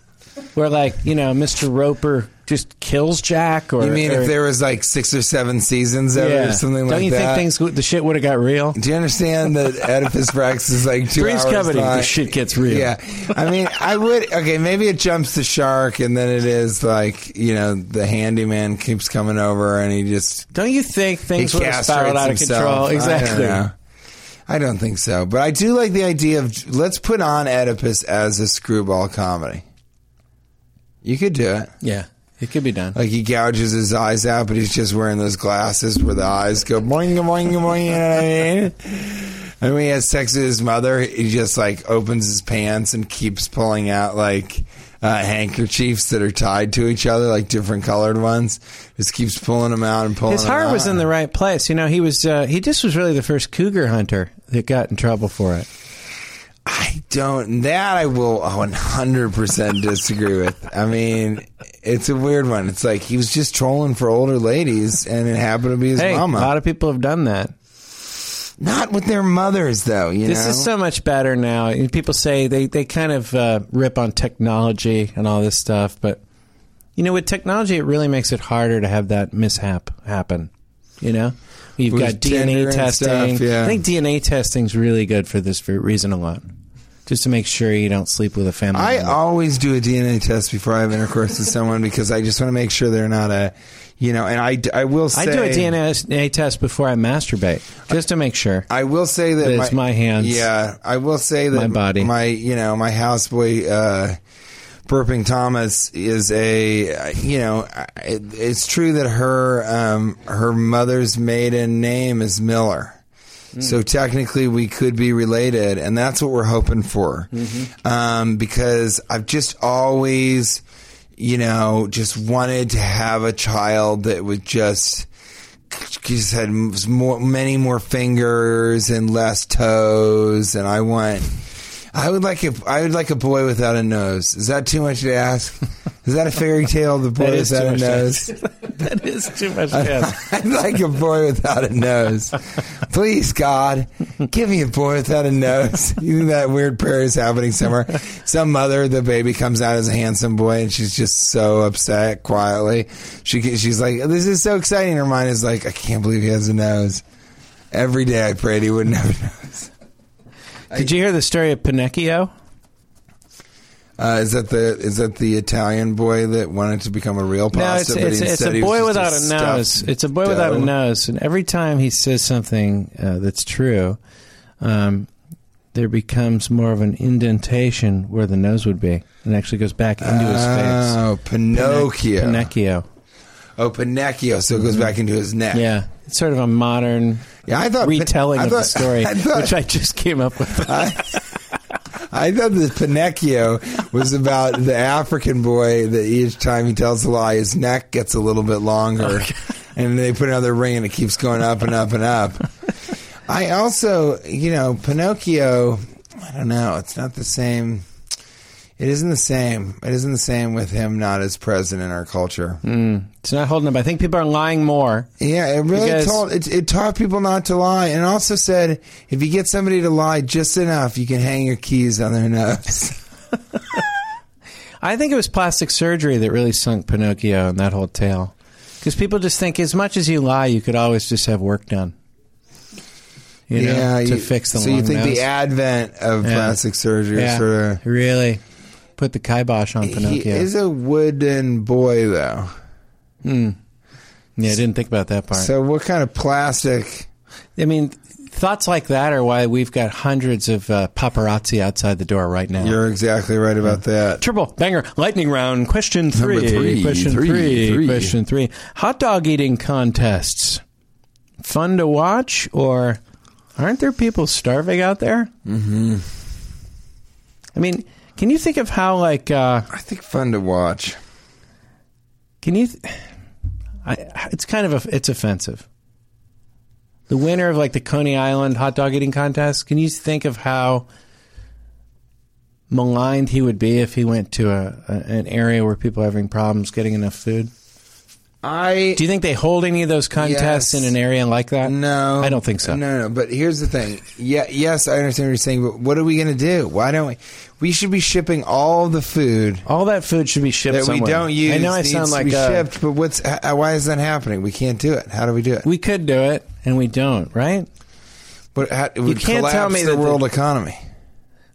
Where like you know Mr. Roper just kills Jack, or You mean or- if there was like six or seven seasons of it yeah. or something like don't you that? think things would- the shit would have got real? Do you understand that Oedipus Rex is like two Three's hours Company, long? the shit gets real. Yeah, I mean, I would. Okay, maybe it jumps the shark, and then it is like you know the handyman keeps coming over, and he just Don't you think he things would have spiraled castrates out of himself. control? I don't, Exactly. know. I don't think so, but I do like the idea of let's put on Oedipus as a screwball comedy. You could do it. Yeah, it could be done. Like he gouges his eyes out, but he's just wearing those glasses where the eyes go boing boing boing. You know what I mean? And when he has sex with his mother, he just like opens his pants and keeps pulling out like uh, handkerchiefs that are tied to each other, like different colored ones. Just keeps pulling them out and pulling. His heart them was out. in the right place. You know, he was uh, he just was really the first cougar hunter that got in trouble for it. I don't. That I will 100 percent disagree with. I mean, it's a weird one. It's like he was just trolling for older ladies, and it happened to be his Hey, mama. a lot of people have done that. Not with their mothers, though. You This know? is so much better now. You know, People say they, they kind of uh, rip on technology and all this stuff, but you know, with technology, it really makes it harder to have that mishap happen. You know, you've With got Tinder DNA and testing. stuff, yeah. I think DNA testing's really good for this for reason alone, just to make sure you don't sleep with a family. I member. always do a DNA test before I have intercourse with someone because I just want to make sure they're not a, you know. And I, d- I will say I do a DNA test before I masturbate, just to make sure. I will say that But it's my hands. Yeah, I will say that My body. My you know my houseboy. Uh, Burping Thomas is a, you know, I- it, it's true that her um, her mother's maiden name is Miller, Mm. so technically we could be related, and that's what we're hoping for, Mm-hmm. um, because I've just always, you know, just wanted to have a child that would just just had m- more, many more fingers and less toes, and I want. I would like a I would like a boy without a nose. Is that too much to ask? Is that a fairy tale? The boy is without a too much to nose. that is too much to ask. I'd like a boy without a nose. Please, God, give me a boy without a nose. You think that weird prayer is happening somewhere? Some mother, the baby comes out as a handsome boy, and she's just so upset quietly. She get- she's like, "This is so exciting." Her mind is like, "I can't believe he has a nose." Every day, I prayed he wouldn't have a nose. Did you hear the story of Pinocchio? Uh, is that the is that the Italian boy that wanted to become a real pasta? No, it's, but it's, it's instead a he was boy just without a stuffed nose. It's a boy without a dough? nose, and every time he says something uh, that's true, um, there becomes more of an indentation where the nose would be, and actually goes back into his face. Oh, Pinocchio. Pinocchio. Oh, Pinocchio. So it goes back into his neck. Mm-hmm. Yeah, it's sort of a modern Yeah, I thought retelling Uh, I of the thought- story, I thought, which I just came up with. I thought the Pinocchio was about the African boy that each time he tells a lie, his neck gets a little bit longer, and they put another ring, and it keeps going up and up and up. I also, you know, Pinocchio. I don't know. It's not the same. It isn't the same. It isn't the same with him not as present in our culture. It's not holding up. I think people are lying more. Yeah, it really Because- told it, it taught people not to lie, and also said if you get somebody to lie just enough, you can hang your keys on their nose. I think it was plastic surgery that really sunk Pinocchio and that whole tale, because people just think as much as you lie, you could always just have work done. You know, yeah, to you- fix the so you long think nose. the advent of Yeah. plastic surgery Yeah. sort of really put the kibosh on he Pinocchio. is a wooden boy though. yeah, I didn't think about that part. So what kind of plastic? I mean, thoughts like that are why we've got hundreds of uh, paparazzi outside the door right now. You're exactly right about that. Triple banger lightning round question three, three, question three, three. question three hot dog eating contests fun to watch or aren't there people starving out there mm-hmm. I mean can you think of how like uh, I think fun to watch. can you th- I, it's kind of a, it's offensive the winner of like the Coney Island hot dog eating contest can you think of how maligned he would be if he went to a, a an area where people are having problems getting enough food I do you think they hold any of those contests Yes. in an area like that No, I don't think so No, no. But here's the thing. Yeah, yes, I understand what you're saying. But what are we going to do? Why don't we? We should be shipping all the food all that food should be shipped that we somewhere. don't use. I know I needs sound to like be a- shipped. But what's? h- h- Why is that happening? We can't do it. How do we do it? we could do it and we don't right But how, it would can't tell collapse me the that the- world economy.